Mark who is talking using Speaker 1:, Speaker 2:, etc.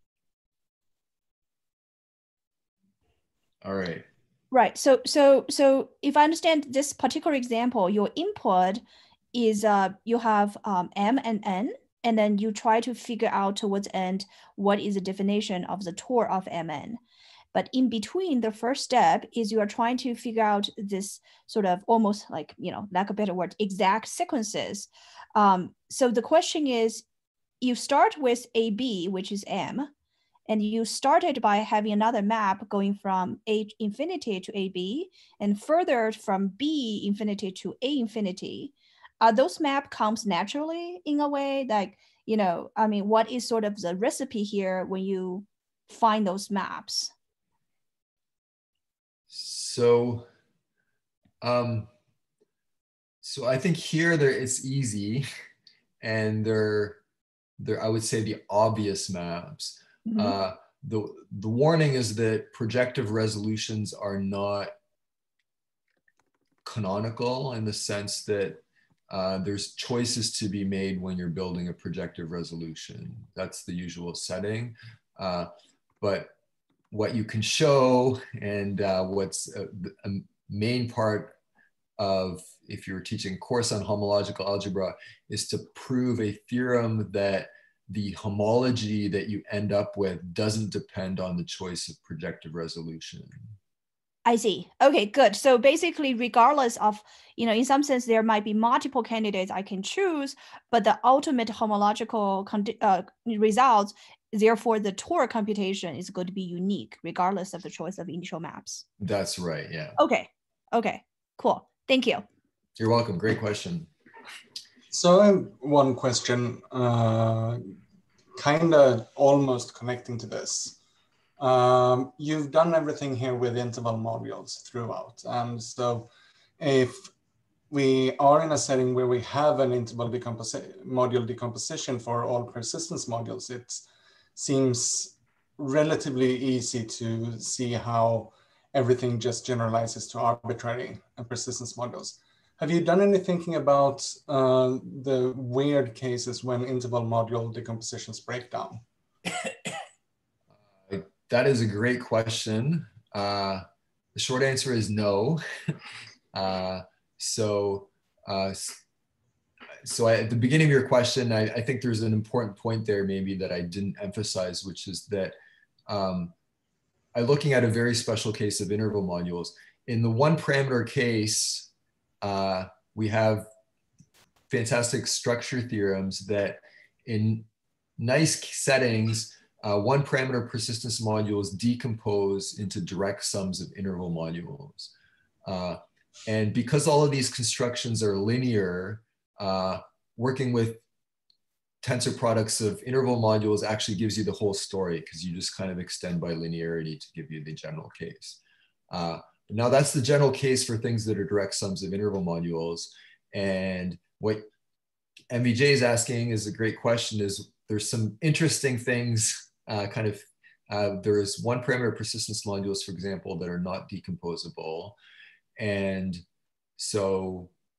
Speaker 1: All right.
Speaker 2: Right. So so so if I understand this particular example, your input is uh you have um, m and n, and then you try to figure out towards end what is the definition of the Tor of mn. But in between, the first step is you are trying to figure out this sort of almost like you know, lack a better word, exact sequences. Um, so the question is, you start with AB, which is m, and you started by having another map going from A infinity to AB and further from B infinity to A infinity. Those map comes naturally in a way like, you know, I mean, what is sort of the recipe here when you find those maps?
Speaker 1: So, um, so I think here there it's easy and they're, they're, I would say the obvious maps Mm-hmm. Uh, the, the warning is that projective resolutions are not canonical in the sense that uh, there's choices to be made when you're building a projective resolution. That's the usual setting. Uh, but what you can show and uh, what's a, a, main part of if you're teaching a course on homological algebra is to prove a theorem that the homology that you end up with doesn't depend on the choice of projective resolution.
Speaker 2: I see. Okay, good. So basically, regardless of, you know, in some sense, there might be multiple candidates I can choose, but the ultimate homological uh, results, therefore, the Tor computation is going to be unique, regardless of the choice of initial maps.
Speaker 1: That's right. Yeah.
Speaker 2: Okay. Okay. Cool. Thank you.
Speaker 1: You're welcome. Great question.
Speaker 3: So I have one question, uh, kind of almost connecting to this. Um, you've done everything here with interval modules throughout. And so if we are in a setting where we have an interval decomposi module decomposition for all persistence modules, it seems relatively easy to see how everything just generalizes to arbitrary persistence modules. Have you done any thinking about uh, the weird cases when interval module decompositions break down?
Speaker 1: Uh, that is a great question. Uh, the short answer is no. Uh, so, uh, so I, at the beginning of your question, I, I, think there's an important point there maybe that I didn't emphasize, which is that um, I'm looking at a very special case of interval modules. In the one parameter case, uh, we have fantastic structure theorems that in nice settings, uh, one parameter persistence modules decompose into direct sums of interval modules. Uh, and because all of these constructions are linear, uh, working with tensor products of interval modules actually gives you the whole story because you just kind of extend by linearity to give you the general case. Now that's the general case for things that are direct sums of interval modules. And what MVJ is asking is a great question. Is there's some interesting things uh, kind of uh, there's one parameter persistence modules, for example, that are not decomposable. And so